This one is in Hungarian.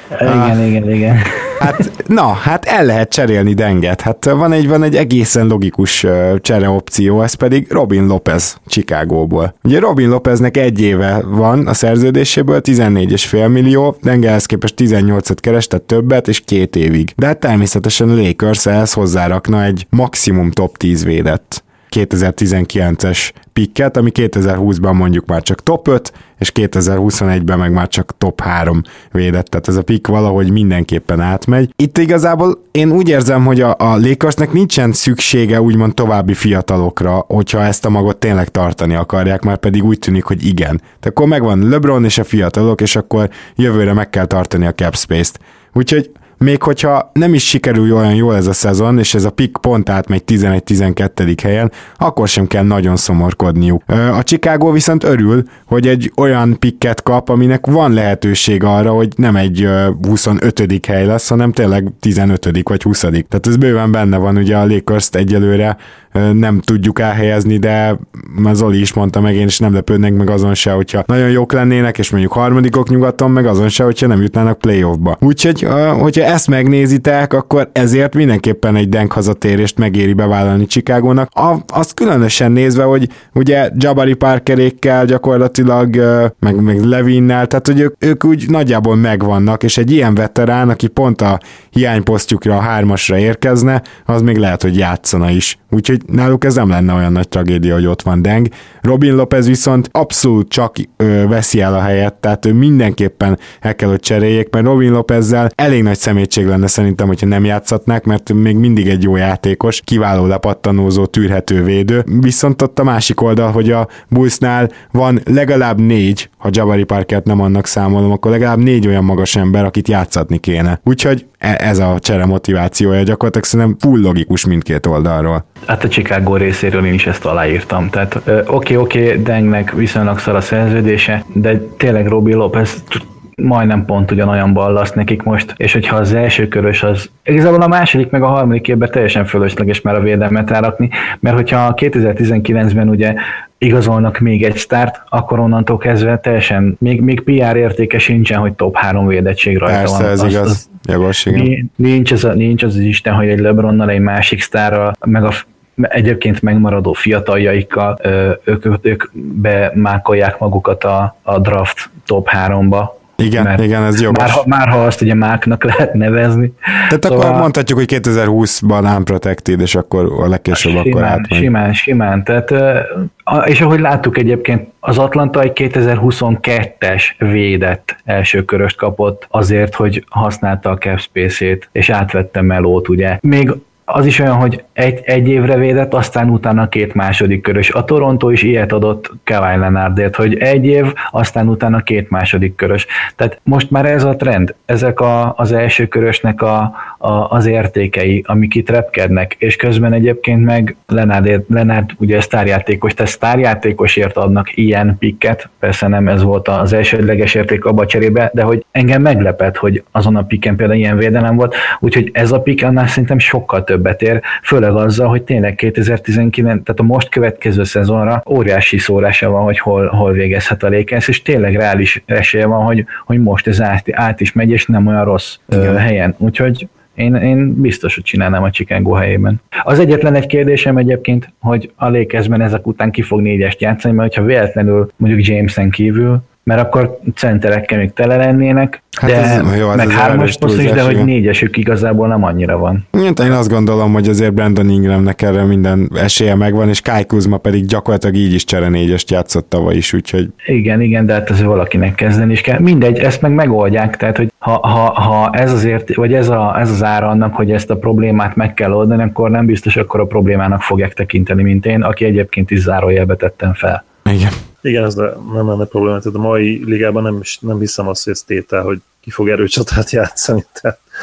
Igen, uh, igen, igen. Hát, na, hát el lehet cserélni Denget. Hát van egy, van egy egészen logikus uh, csereopció, ez pedig Robin Lopez Chicagóból. Ugye Robin Lopeznek egy éve van a szerződéséből, 14,5 millió, Dengelhez képest 18-et keresett többet, és két évig. De hát természetesen a Lakers ehhez hozzárakna egy maximum top 10 védett 2019-es pikket, ami 2020-ban mondjuk már csak top 5, és 2021-ben meg már csak top 3 védett, tehát ez a pick valahogy mindenképpen átmegy. Itt igazából én úgy érzem, hogy a, a Lakersnek nincsen szüksége úgymond további fiatalokra, hogyha ezt a magot tényleg tartani akarják, már pedig úgy tűnik, hogy igen. Tehát akkor megvan LeBron és a fiatalok, és akkor jövőre meg kell tartani a cap space-t. Úgyhogy még hogyha nem is sikerül olyan jól ez a szezon, és ez a pick pont átmegy 11-12. helyen, akkor sem kell nagyon szomorkodniuk. A Chicago viszont örül, hogy egy olyan picket kap, aminek van lehetőség arra, hogy nem egy 25. hely lesz, hanem tényleg 15. vagy 20. Tehát ez bőven benne van, ugye a lakers egyelőre nem tudjuk elhelyezni, de már Zoli is mondta meg, én is nem lepődnek meg azon se, hogyha nagyon jók lennének, és mondjuk harmadikok nyugaton, meg azon se, hogyha nem jutnának playoffba. Úgyhogy, hogyha ezt megnézitek, akkor ezért mindenképpen egy denk hazatérést megéri bevállalni Csikágónak. A, azt különösen nézve, hogy ugye Jabari Parkerékkel gyakorlatilag, meg, meg Levinnel, tehát hogy ők, ők úgy nagyjából megvannak, és egy ilyen veterán, aki pont a hiányposztjukra, a hármasra érkezne, az még lehet, hogy játszana is. Úgyhogy náluk ez nem lenne olyan nagy tragédia, hogy ott van Deng. Robin Lopez viszont abszolút csak ö, veszi el a helyet, tehát ő mindenképpen el kell, hogy cseréljék, mert Robin Lopezzel elég nagy szemétség lenne szerintem, hogyha nem játszhatnák, mert még mindig egy jó játékos, kiváló lepattanózó, tűrhető védő. Viszont ott a másik oldal, hogy a Bullsnál van legalább négy, ha Jabari Parkert nem annak számolom, akkor legalább négy olyan magas ember, akit játszatni kéne. Úgyhogy e- ez a csere motivációja gyakorlatilag szerintem full logikus mindkét oldalról. Hát a Chicago részéről én is ezt aláírtam. Tehát oké, oké, okay, Dengnek viszonylag szar a szerződése, de tényleg Robbie Lopez majdnem pont ugyanolyan ballaszt nekik most, és hogyha az első körös az, igazából a második meg a harmadik évben teljesen fölösleges már a védelmet rárakni, mert hogyha 2019-ben ugye igazolnak még egy start, akkor onnantól kezdve teljesen, még, még PR értéke sincsen, hogy top 3 védettség rajta Persze, van. ez az, igaz. Az, Jogos, igen. Nincs az, a, nincs az, az Isten, hogy egy Lebronnal, egy másik sztárral, meg a egyébként megmaradó fiataljaikkal, ők, ők bemákolják magukat a, a draft top 3-ba, igen, mert igen, ez jó. Már, ha, már ha azt ugye máknak lehet nevezni. Tehát szóval, akkor mondhatjuk, hogy 2020-ban unprotected, és akkor a legkésőbb simán, akkor átmegy. Simán, simán. Tehát, és ahogy láttuk egyébként, az Atlanta egy 2022-es védett első köröst kapott azért, hogy használta a cap space-ét, és átvette Melót, ugye. Még az is olyan, hogy egy, egy évre védett, aztán utána két második körös. A Toronto is ilyet adott Kawhi Leonardért, hogy egy év, aztán utána két második körös. Tehát most már ez a trend, ezek a, az első körösnek a, a, az értékei, amik itt repkednek, és közben egyébként meg Leonard, Leonard ugye sztárjátékos, tehát sztárjátékosért adnak ilyen pikket, persze nem ez volt az elsődleges érték abba cserébe, de hogy engem meglepett, hogy azon a pikken például ilyen védelem volt, úgyhogy ez a pikk annál szerintem sokkal több többet ér, főleg azzal, hogy tényleg 2019, tehát a most következő szezonra óriási szórása van, hogy hol, hol végezhet a Lakers, és tényleg reális esélye van, hogy, hogy most ez át, át is megy, és nem olyan rossz Igen. helyen. Úgyhogy én, én biztos, hogy csinálnám a Chicago helyében. Az egyetlen egy kérdésem egyébként, hogy a Lakersben ezek után ki fog négyest játszani, mert ha véletlenül mondjuk Jameson kívül mert akkor centerekkel még tele lennének, hát de ez, jó, meg hármas poszt is, de hogy négyesük igazából nem annyira van. Én azt gondolom, hogy azért Brandon Ingramnek erre minden esélye megvan, és Kai Kuzma pedig gyakorlatilag így is csere négyest játszott tavaly is, úgyhogy... Igen, igen, de hát azért valakinek kezdeni is kell. Mindegy, ezt meg megoldják, tehát hogy ha, ha, ha ez azért, vagy ez, a, ez az ára annak, hogy ezt a problémát meg kell oldani, akkor nem biztos akkor a problémának fogják tekinteni, mint én, aki egyébként is zárójelbe tettem fel. Igen. Igen, ez nem lenne probléma. Tehát a mai ligában nem, nem hiszem azt, hogy ez tétel, hogy ki fog erőcsatát játszani. Tehát...